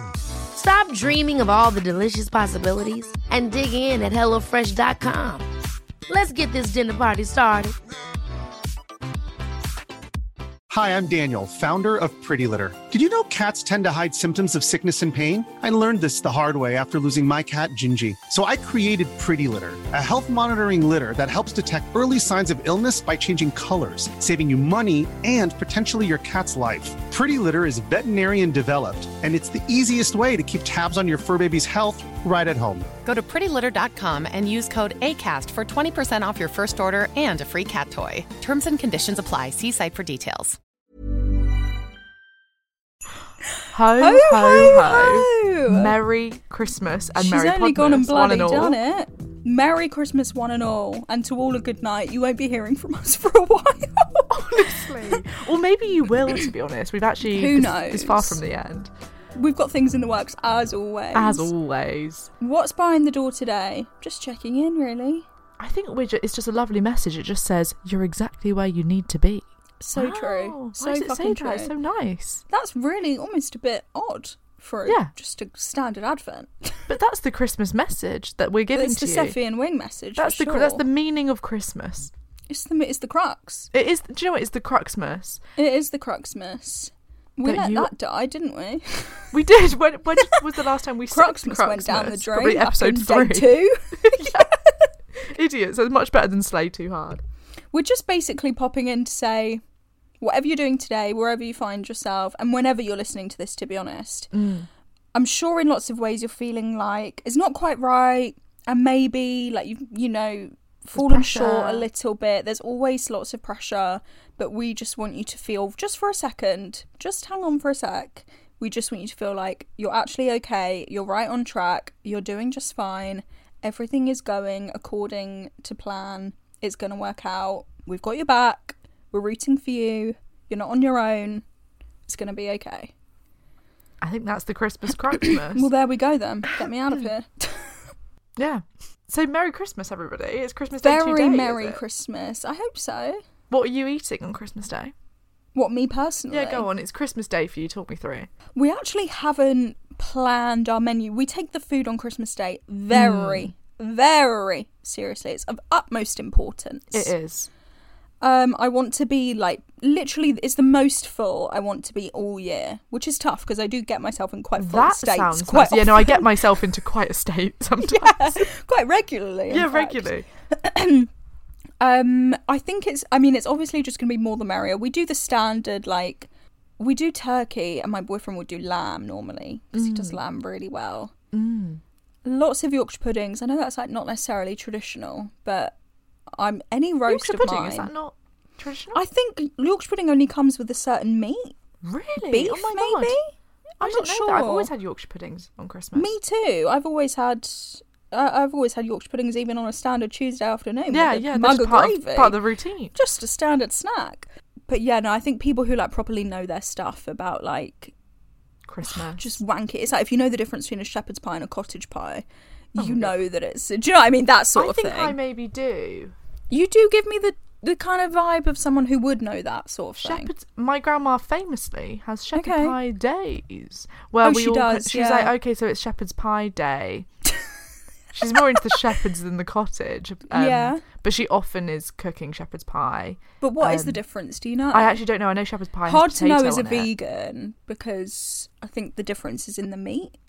Stop dreaming of all the delicious possibilities and dig in at HelloFresh.com. Let's get this dinner party started. Hi, I'm Daniel, founder of Pretty Litter. Did you know cats tend to hide symptoms of sickness and pain? I learned this the hard way after losing my cat, Gingy. So I created Pretty Litter, a health monitoring litter that helps detect early signs of illness by changing colors, saving you money and potentially your cat's life. Pretty Litter is veterinarian developed, and it's the easiest way to keep tabs on your fur baby's health right at home. Go to prettylitter.com and use code ACAST for 20% off your first order and a free cat toy. Terms and conditions apply. See site for details. Ho, ho, ho. Merry Christmas and She's Merry only Podmas, gone and one bloody and all. done it. Merry Christmas, one and all, and to all a good night. You won't be hearing from us for a while. Honestly. or maybe you will, to be honest. We've actually. Who this- It's knows? far from the end. We've got things in the works as always. As always. What's behind the door today? Just checking in, really. I think we're ju- it's just a lovely message. It just says, you're exactly where you need to be. So Wow, true. So Why does it fucking say true. that? It's so nice. That's really almost a bit odd for Yeah. just a standard advent. But that's the Christmas message that we're giving it's to the you. Sephian wing message. that's for the that's sure. the meaning of Christmas. It's the it's the crux. It is. Do you know what? It's the Cruxmas. It is the Cruxmas. We But let you- that die, didn't we? We did. When, when was the last time we said Cruxmas went down the Cruxmas? drain. Probably back episode in three. Day two. Idiots. That's much better than Slay Too Hard. We're just basically popping in to say whatever you're doing today, wherever you find yourself, and whenever you're listening to this, to be honest, I'm sure in lots of ways you're feeling like it's not quite right, and maybe like you you know fallen pressure. short a little bit. There's always lots of pressure, but we just want you to feel just for a second, just hang on for a sec. We just want you to feel like you're actually okay, you're right on track, you're doing just fine, everything is going according to plan, it's going to work out, we've got your back, we're rooting for you, you're not on your own, it's going to be okay. I think that's the Christmas Cruxmas. Well, there we go then. Get me out of here. yeah. So Merry Christmas, everybody. It's Christmas Day Very today. is Merry it? Christmas. I hope so. What are you eating on Christmas Day? What, me personally? Yeah, go on. It's Christmas Day for you. Talk me through. We actually haven't planned our menu. We take the food on Christmas Day very, Mm. very seriously. It's of utmost importance. It is. Um, I want to be like literally, it's the most full I want to be all year, which is tough because I do get myself in quite full That states sounds quite nice. Yeah, no, I get often. myself into quite a state sometimes. quite regularly. in yeah fact. regularly. Um, I think it's. I mean, it's obviously just going to be more the merrier. We do the standard like we do turkey, and my boyfriend will do lamb normally because he Mm. does lamb really well. Lots of Yorkshire puddings. I know that's like not necessarily traditional, but I'm any roast Yorkshire of pudding mine. is that not traditional? I think Yorkshire pudding only comes with a certain meat, really beef oh my God. maybe. I I'm didn't not know sure. that. I've always had Yorkshire puddings on Christmas. Me too. I've always had. Uh, I've always had Yorkshire puddings, even on a standard Tuesday afternoon. Yeah, with a yeah, mug that's of part gravy. of, part of the routine. just a standard snack. But yeah, no, I think people who like properly know their stuff about like Christmas. just wank it. It's like if you know the difference between a shepherd's pie and a cottage pie, you know that it's. Do you know what I mean? That sort Oh I of think thing. I maybe do. You do give me the the kind of vibe of someone who would know that sort of thing. Shepherd's. My grandma famously has shepherd Okay. pie days. Where Oh, we she all put- does, She's yeah. like, okay, so it's shepherd's pie day. she's more into the shepherds than the cottage. um, Yeah. But she often is cooking shepherd's pie. But what is the Um, difference? Do you know? I actually don't know. I know shepherd's pie. has Uh, hard to know potato as a on it. vegan because I think the difference is in the meat.